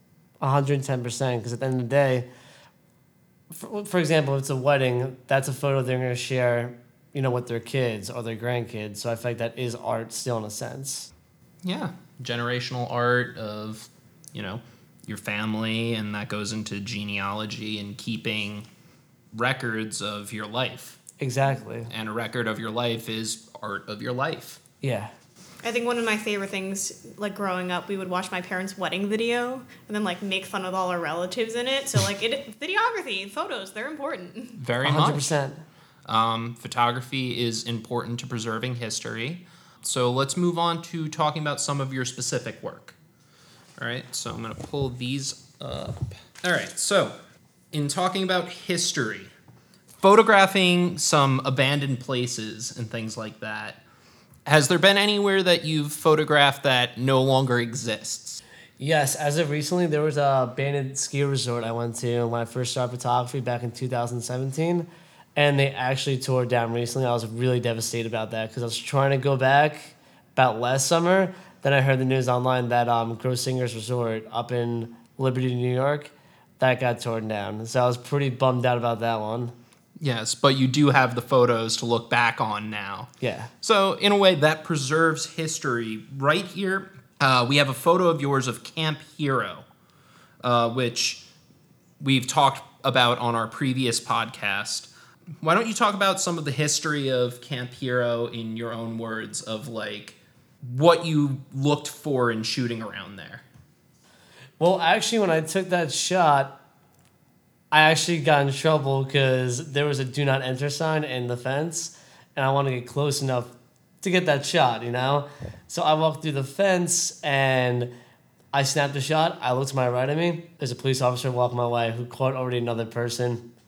110%. Because at the end of the day, for, for example, if it's a wedding, that's a photo they're going to share, you know, with their kids or their grandkids. So I feel like that is art still in a sense. Yeah, generational art of, you know, your family, and that goes into genealogy and keeping records of your life. Exactly. And a record of your life is art of your life. Yeah. I think one of my favorite things, like growing up, we would watch my parents' wedding video and then like make fun of all our relatives in it. So like it, videography, photos, they're important. Very 100%. much. Um, photography is important to preserving history. So let's move on to talking about some of your specific work. All right, so I'm going to pull these up. All right, so in talking about history, photographing some abandoned places and things like that, has there been anywhere that you've photographed that no longer exists? Yes, as of recently, there was a abandoned ski resort I went to when I first started photography back in 2017, and they actually tore down recently. I was really devastated about that because I was trying to go back about last summer. Then I heard the news online that um, Grossinger's Resort up in Liberty, New York, that got torn down. So I was pretty bummed out about that one. Yes, but you do have the photos to look back on now. Yeah. So, in a way, that preserves history. Right here, uh, we have a photo of yours of Camp Hero, uh, which we've talked about on our previous podcast. Why don't you talk about some of the history of Camp Hero in your own words of like what you looked for in shooting around there? Well, actually, when I took that shot, I actually got in trouble because there was a do not enter sign in the fence, and I wanted to get close enough to get that shot, you know? So I walked through the fence and I snapped the shot. I looked to my right of me. There's a police officer walking my way who caught already another person.